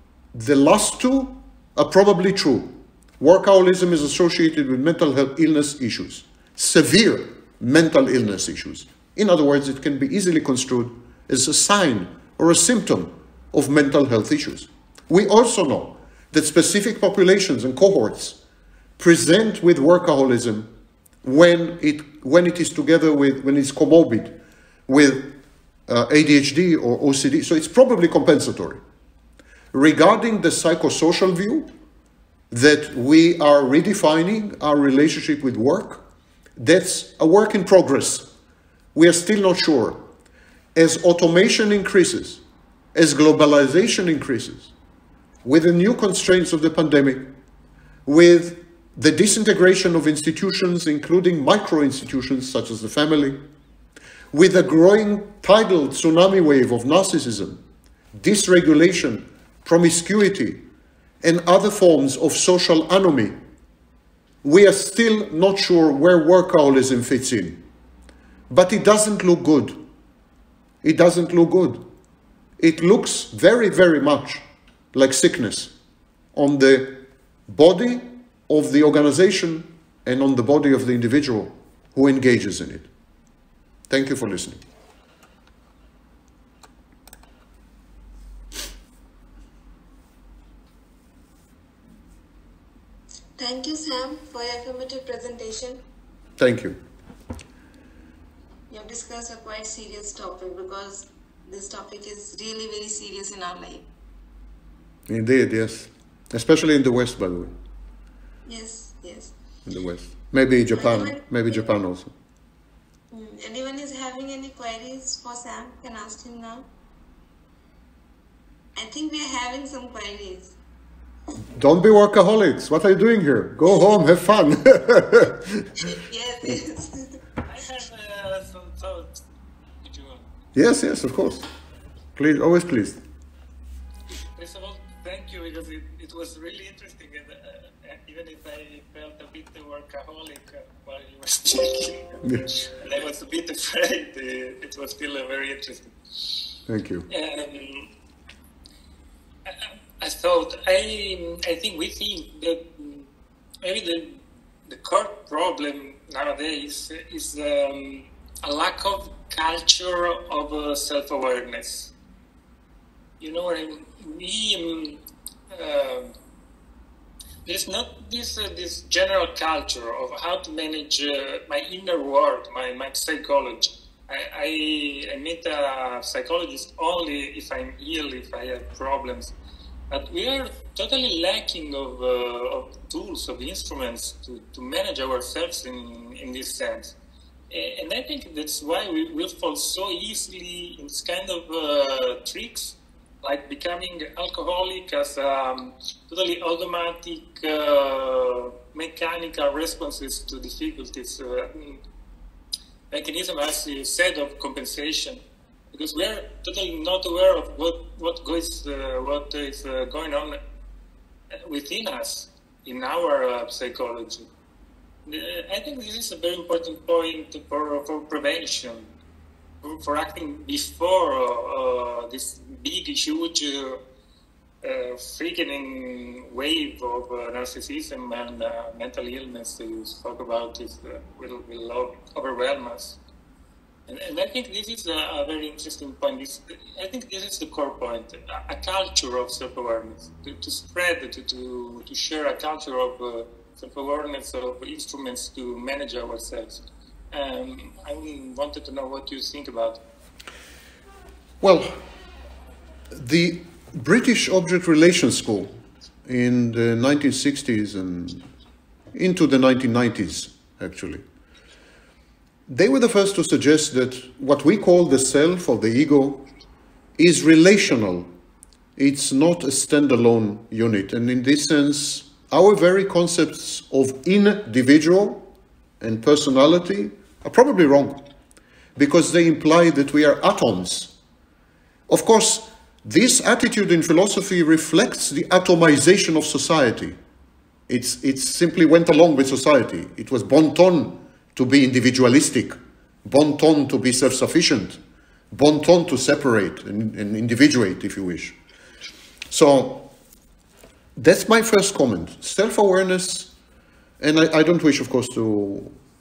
the last two are probably true. Workaholism is associated with mental health illness issues, severe mental illness issues. In other words, it can be easily construed as a sign or a symptom of mental health issues. We also know that specific populations and cohorts present with workaholism when it, when it is together with, when it's comorbid with uh, ADHD or OCD. So it's probably compensatory. Regarding the psychosocial view, that we are redefining our relationship with work, that's a work in progress. We are still not sure. As automation increases, as globalization increases, with the new constraints of the pandemic, with the disintegration of institutions, including micro institutions such as the family, with a growing tidal tsunami wave of narcissism, dysregulation, promiscuity, and other forms of social anomie, we are still not sure where workaholism fits in. But it doesn't look good. It doesn't look good. It looks very, very much like sickness on the body of the organization and on the body of the individual who engages in it. Thank you for listening. Thank you, Sam, for your affirmative presentation. Thank you. You have discussed a quite serious topic because this topic is really very serious in our life. Indeed, yes. Especially in the West, by the way. Yes, yes. In the West. Maybe Japan. Maybe Japan also. Mm, Anyone is having any queries for Sam? Can ask him now. I think we are having some queries. Don't be workaholics. What are you doing here? Go home, have fun. Yes, yes. I have uh, some thoughts. If you want. Yes, yes, of course. Please, always pleased. First of all, thank you because it, it was really interesting, and uh, even if I felt a bit workaholic uh, while you were speaking, Yes. and I was a bit afraid, uh, it was still uh, very interesting. Thank you. Um, I, I thought I I think we think that maybe the the core problem nowadays is um, a lack of culture of uh, self awareness. You know, we um, uh, there's not this uh, this general culture of how to manage uh, my inner world, my my psychology. I, I, I meet a psychologist only if I'm ill, if I have problems. But we are totally lacking of, uh, of tools, of instruments to, to manage ourselves in, in this sense. And I think that's why we will fall so easily in this kind of uh, tricks like becoming alcoholic as um, totally automatic uh, mechanical responses to difficulties uh, mechanism as you said of compensation. Because we are totally not aware of what what goes uh, what is uh, going on within us in our uh, psychology. uh, I think this is a very important point for, for prevention for acting before uh, this big, huge, uh, uh, freaking wave of uh, narcissism and uh, mental illness you spoke about is, uh, will, will overwhelm us. And, and, I think this is a, a very interesting point. I think this is the core point, a, a culture of self-awareness, to, to, spread, to, to, to share a culture of self-awareness, of instruments to manage ourselves. Um, I wanted to know what you think about. Well, the British Object Relations School in the 1960s and into the 1990s, actually, they were the first to suggest that what we call the self or the ego is relational. It's not a standalone unit. And in this sense, our very concepts of individual and personality are probably wrong because they imply that we are atoms. Of course, this attitude in philosophy reflects the atomization of society. It's, it simply went along with society. It was bon ton to be individualistic, bon ton to be self-sufficient, bon ton to separate and, and individuate, if you wish. So that's my first comment. Self-awareness, and I, I, don't wish, of course, to